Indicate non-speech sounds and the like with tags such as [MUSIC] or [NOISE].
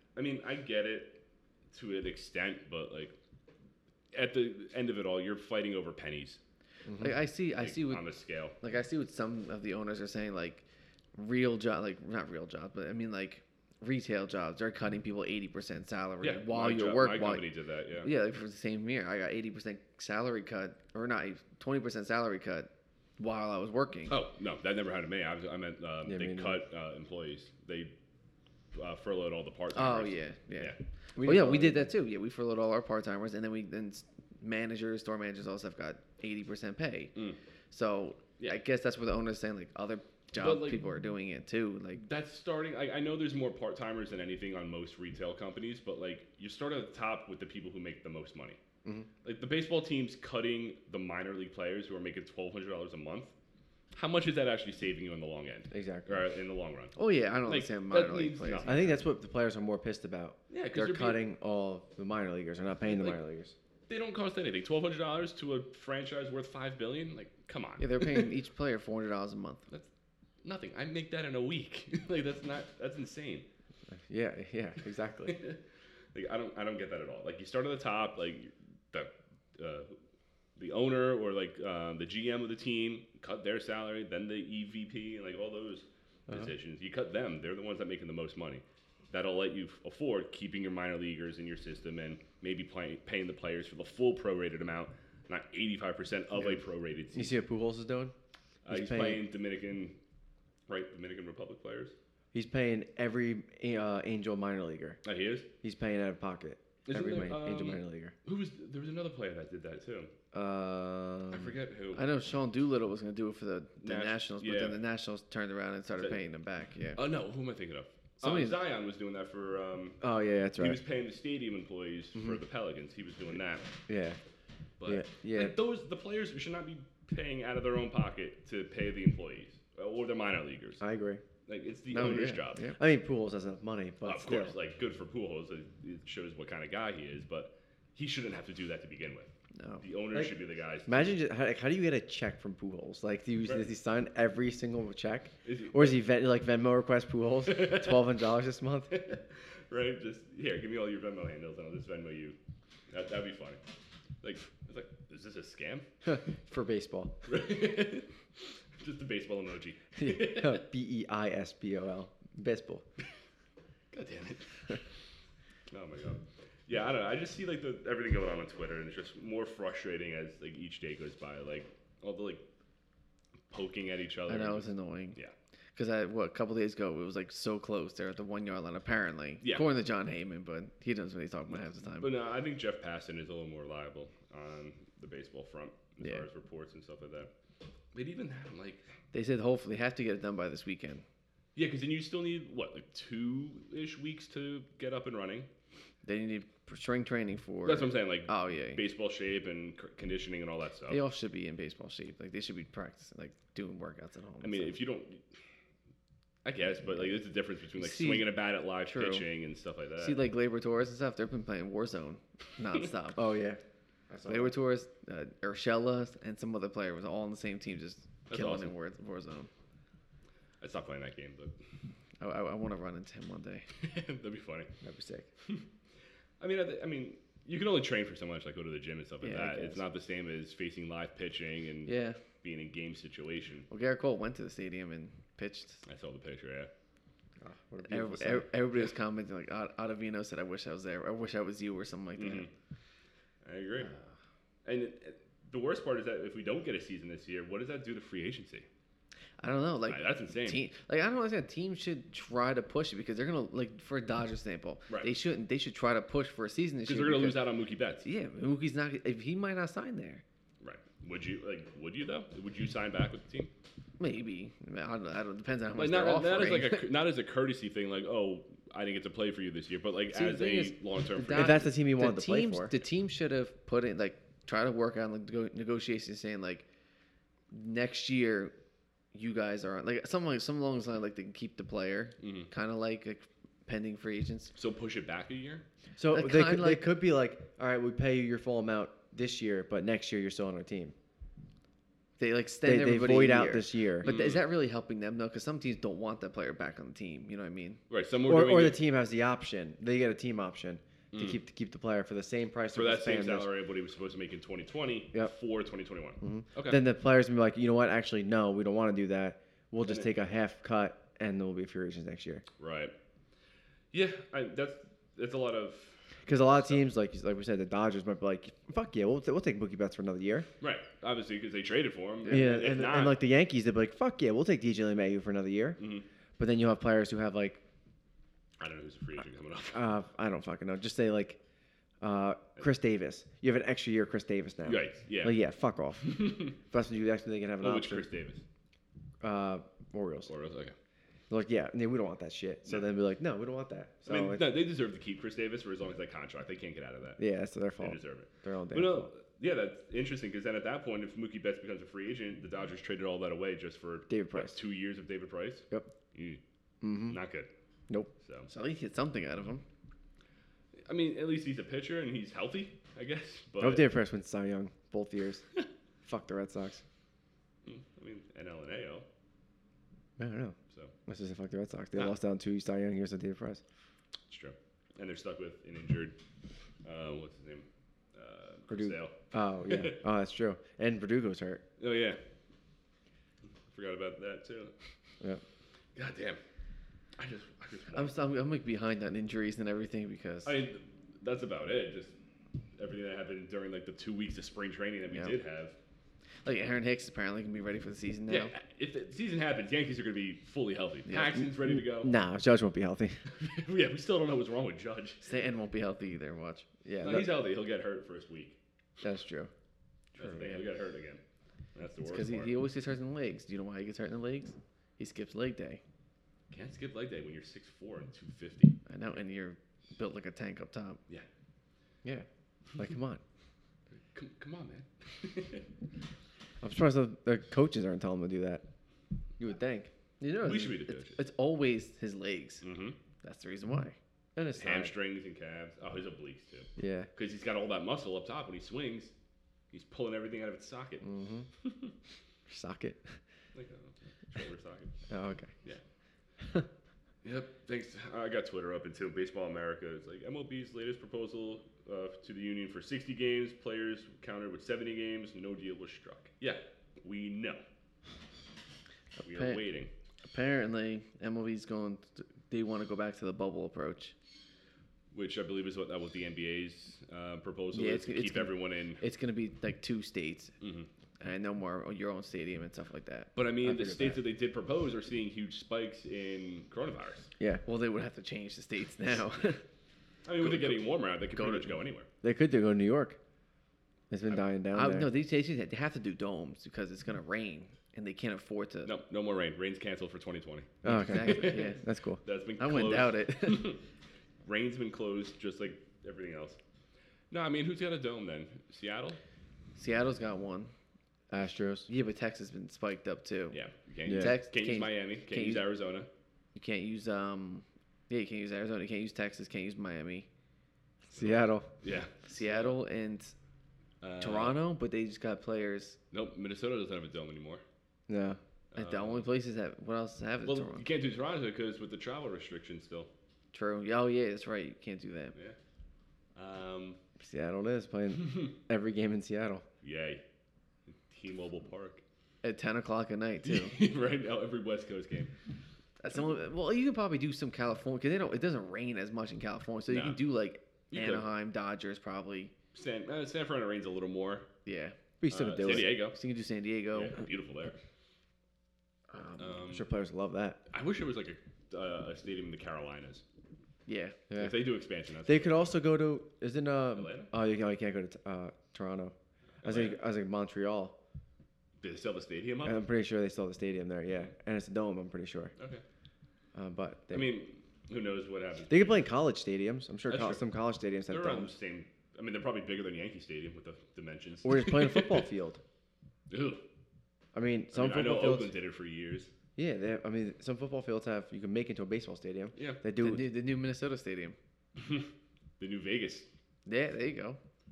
I mean, I get it to an extent, but like, at the end of it all, you're fighting over pennies Mm-hmm. Like I see, I like, see what on the scale. like I see what some of the owners are saying, like real job, like not real jobs, but I mean like retail jobs. They're cutting people eighty percent salary Yeah, my while you're job- my working. While, company did that. Yeah. yeah, like for the same year, I got eighty percent salary cut, or not twenty percent salary cut while I was working. Oh no, that never happened to me. I, was, I meant um, Yeah, they me neither. cut uh, employees. They uh, furloughed all the part Oh timers. yeah, yeah. Yeah. We well, did yeah, all we that. did that too. Yeah, we furloughed all our part timers, and then we then s- managers, store managers, all that stuff got eighty percent pay. Mm. So Yeah. I guess that's what the owners saying. Like other job But, like- people are doing it too. Like That's starting. I, I know there's more part timers than anything on most retail companies, but like you start at the top with the people who make the most money. Mm-hmm. Like the baseball team's cutting the minor league players who are making twelve hundred dollars a month. How much is that actually saving you in the long end Exactly. or uh, in the long run? oh yeah, I don't Like, understand that minor league means players. nothing. I think that's what the players are more pissed about. Yeah, because They're cutting all of the minor leaguers. They're not paying the Like- minor leaguers. they don't cost anything. Twelve hundred dollars to a franchise worth five billion. Like, come on. Yeah, they're paying each player four hundred dollars a month. that's nothing. I make that in a week. [LAUGHS] like that's not that's insane. [LAUGHS] Yeah, yeah, exactly. [LAUGHS] like I don't I don't get that at all. Like you start at the top, like the uh, the owner or like um, the GM of the team cut their salary, then the EVP and like all those positions. You cut them; they're the ones that making the most money. That'll let you f- afford keeping your minor leaguers in your system and maybe playing paying the players for the full prorated amount, not eighty five percent of a prorated. Season. you see what Pujols is doing? Uh, he's paying- playing Dominican, right? Dominican Republic players. He's paying every uh, Angel minor leaguer. Uh, he is. He's paying out of pocket. Isn't every there, min- Angel um, minor leaguer. Who was there was another player that did that too. Um, I forget who. I know Sean Doolittle was going to do it for the, the Nas- Nationals, but yeah. then the Nationals turned around and started So- paying them back. Yeah. Oh no, who am I thinking of? Somebody- um, Zion was doing that for. Um, Oh yeah, that's He right. was paying the stadium employees for the Pelicans. He was doing that. yeah, But Yeah, yeah. like, those the players should not be paying out of their own pocket to pay the employees or their minor leaguers. I agree. Like it's the No, owner's Oh, yeah, job. yeah. I mean, Pujols has enough money, but of still. course, like good for Pujols. It it shows what kind of guy he is, but he shouldn't have to do that to begin with. No. The owner Like- should be the guys. Imagine just, how, like, how do you get a check from Pujols? Like, do you, Right. does he sign every single check, Is he- or is he vet, like Venmo request [LAUGHS] Pujols twelve hundred dollars this month? [LAUGHS] right? Just here, give me all your Venmo handles, and I'll just Venmo you. That that'd be funny. Like, it's like, is this a scam? for baseball. [LAUGHS] [LAUGHS] just the baseball [LAUGHS] emoji. B e i s b o l baseball. [LAUGHS] God damn it. oh my god. Yeah, I don't know. I just see like the everything going on on Twitter, and it's just more frustrating as like each day goes by. Like all the like poking at each other. I and know it's just- annoying yeah. because I what a couple days ago it was like so close. They're at the one yard line apparently, Yeah. according to John Heyman, but he doesn't really talk about half the time. But no, I think Jeff Passan is a little more liable on the baseball front as Yeah. far as reports and stuff like that. But even that, like, They said hopefully have to get it done by this weekend. yeah, because then you still need what like two ish weeks to get up and running. They need spring training for. That's what I'm saying. Like Oh yeah, baseball shape and c- conditioning and all that stuff. they all should be in baseball shape. Like they should be practicing, like doing workouts at home. I and mean, stuff. if you don't, I guess, but like, there's a difference between like See- swinging a bat at live True. pitching and stuff like that. see like Labor Torres and stuff, they've been playing Warzone [LAUGHS] nonstop. Oh yeah. Labor Torres, uh, Urshela, and some other player was all on the same team, just That's killing awesome. in War, Warzone. I stopped playing that game, but [LAUGHS] I, I, I want to run into him one day. that'd be funny. That'd be sick. I mean, I, th- I mean, you can only train for so much, like go to the gym and stuff like Yeah, I that. It's guess. not the same as facing live pitching and Yeah. being in game situation. Well, Garrett Cole went to the stadium and pitched. I saw the picture. Yeah, Oh, what a beautiful Every, sight. ev- everybody was commenting like, "Ad- Ottavino said, "I wish I was there. I wish I was you," or something like that. Mm-hmm. Mhm. I agree. Ah. and it, it- the worst part is that if we don't get a season this year, what does that do to free agency? I don't know. Like Uh, that's insane. Team, like I don't understand. Teams should try to push it because they're gonna like for a Dodger sample. Right. They shouldn't. They should try to push for a season this Because year. they're going to lose out on Mookie Betts. Yeah, Mookie's not. If he might not sign there, Right? Would you like? Would you though? Would you sign back with the team? maybe. I, mean, I don't know. I don't, depends on how much like not, they're not, offering. not as [LAUGHS] like a not as a courtesy thing like oh I didn't get to play for you this year but like See, the as thing a is, long term the free If that's the team he wanted to play teams- for. The team should have put in like try to work on like nego- negotiations, saying like next year you guys are on like something like some along the line like they can keep the player, Mhm. kind of like, like pending free agents. so push it back a year So Like, they kinda could, like- they could be like, all right, we pay you your full amount this year, but next year you're still on our team. They like They, extend they everybody a void out year. this year, But Mm-hmm. th- is that really helping them though? Because some teams don't want that player back on the team. You know what I mean? right some were or, doing or the it- Mm. team has the option. They get a team option. to keep to keep the player for the same price for of that the same fan does. salary of what he was supposed to make in 2020 Yep. Mm-hmm. for 2021. Okay. Then the players will be like, you know what? Actually, no, we don't want to do that. We'll just And take a half cut, and there will be furious next year. right. Yeah, I, that's that's a lot of Because a lot of teams, like like we said, the Dodgers might be like, fuck yeah, we'll, we'll take Mookie Betts for another year. right. Obviously, because they traded for him. Yeah, if and, not- and like the Yankees, they'd be like, fuck yeah, we'll take DJ LeMayu for another year. Mhm. But then you have players who have like, I don't know who's a free agent coming up. [LAUGHS] uh, I don't fucking know, just say like uh, Chris Davis. You have an extra year, of Chris Davis now. Right. Yeah. [LAUGHS] Like yeah, fuck off. If That's what you actually think can have an oh, which option. Chris Davis? Uh, Orioles. Or, okay. They're like yeah, no, we don't want that shit. So then be like, no, we don't want that. So I mean, it's- no, they deserve to keep Chris Davis for as long as that contract. They can't get out of that. Oh, yeah, it's their They fault. deserve it. Their own damn But no, fault. yeah, that's interesting because then at that point, if Mookie Betts becomes a free agent, the Dodgers traded all that away just for David what, Price. two years of David Price. Yep. Mm, Mm-hmm. Not good. Nope. So, So at least get something out of him. I mean, at least he's a pitcher and he's healthy, I guess. [LAUGHS] But I hope David Price wins Cy Young [LAUGHS] both years. fuck the Red Sox. Mm, I mean, NL and AL. I don't know. So Let's just say fuck the Red Sox. They Ah. lost down two Cy Young years to [LAUGHS] David Price. it's true. And they're stuck with an injured, uh, what's his name? Uh, Chris Purdue. Sale. Oh yeah. oh, that's true. And Verdugo's hurt. Oh yeah. Forgot about that too. Yeah. God damn. I just, I just. I'm so, I'm like behind on injuries and everything because I mean, that's about it. Just everything that happened during like the two weeks of spring training that we Yeah. did have. like Aaron Hicks apparently can be ready for the season now. Yeah, if the season happens, Yankees are going to be fully healthy. Yeah. Paxton's ready to go. Nah, Judge won't be healthy. [LAUGHS] [LAUGHS] yeah, we still don't know what's wrong with Judge. Stanton won't be healthy either. Watch. Yeah, No, that- he's healthy. He'll get hurt first week. that's true. That's the True, thing. yeah. He'll get hurt again. That's the worst Because he, part. he always gets hurt in the legs. Do you know why he gets hurt in the legs? He skips leg day. Can't skip leg day when you're 6'4 and 250. I know, and you're built like a tank up top. Yeah. Yeah. Like, come on. Come, come on, man. I'm surprised the, the coaches aren't telling him to do that. You would think. You know, We it's- should be the it's, coaches. it's always his legs. [LAUGHS] mm-hmm. That's the reason why. And it's not. Hamstrings and calves. Oh, his obliques, too. Yeah. Because he's got all that muscle up top when he swings. He's pulling everything out of its socket. Mm-hmm. [LAUGHS] Socket. Like, uh, shoulder socket. Oh, okay. [LAUGHS] Yep. Thanks. I got Twitter up until Baseball America. It's like MLB's latest proposal uh, to the union for 60 games. Players countered with 70 games. No deal was struck. Yeah, we know. We are Okay. waiting. Apparently, MLB's going. To, they want to go back to the bubble approach. Which I believe is what that was the NBA's uh, proposal Yeah, is it's- to it's keep gonna- everyone in. It's going to be like two states Mhm. and no more your own stadium and stuff like that. But I mean, I the figured states that. they did propose are seeing huge spikes in coronavirus. Yeah. Well, they would have to change the states [LAUGHS] now. I mean, with it getting warmer out, they could go pretty to- much go anywhere. They could do go to New York. It's been dying down [LAUGHS] I, there. no, these states they have to do domes because it's going to rain and they can't afford to. No, no more rain. Rain's canceled for 2020. oh, okay. Exactly. Yeah. [LAUGHS] That's cool. That's been. I wouldn't closed. doubt it. [LAUGHS] Rain's been closed, just like everything else. No, I mean, who's got a dome then? Seattle? Seattle's got one. Astros. Yeah, but Texas has been spiked up too. Yeah, you can't, Yeah. Use, Tex- can't use can't- Miami. Can't, can't use use- Arizona. You can't use um. Yeah, you can't use Arizona. You can't use Texas. Can't use Miami. Seattle. Yeah. Seattle and Uh, Toronto, but they just got players. Nope. Minnesota doesn't have a dome anymore. No. Like, the only places that what else have is uh, Well, Toronto. you can't do Toronto because with the travel restrictions still. True. Yeah, Oh yeah, that's right. You can't do that. Yeah. Um. [LAUGHS] Seattle is playing every game in Seattle. Yay. T-Mobile Park. At ten o'clock at night too. [LAUGHS] right now, every West Coast game. That's the only. Well, you can probably do some California because they don't. It doesn't rain as much in California, so you No. can do like You could. Anaheim Dodgers probably. San uh, San Fernando rains a little more. Yeah, We still Uh, could do San it. Diego. so you can do San Diego. Yeah, beautiful there. Um, Um, I'm sure players love that. I wish there was like a, uh, a stadium in the Carolinas. yeah. Yeah. If they do expansion, that's They could also go to isn't uh Atlanta? oh you, oh, you can't go to t- uh, Toronto. I was like I was like Montreal. Did they sell the stadium up? And I'm pretty sure they still have the stadium there. Yeah, and it's a dome. I'm pretty sure. okay. Uh, but they, Mm-hmm. I mean, who knows what happens? they could play in college stadiums. I'm sure That's col- true. some college stadiums They're have around the domes. same. I mean, they're probably bigger than Yankee Stadium with the dimensions. Or just [LAUGHS] play in a football field. Ew. I mean, I, some mean, I know football fields. Oakland did it for years. Yeah, they have, I mean, some football fields have you can make into a baseball stadium. Yeah. They The do. new, the new Minnesota stadium. The new Vegas. Yeah, there you go.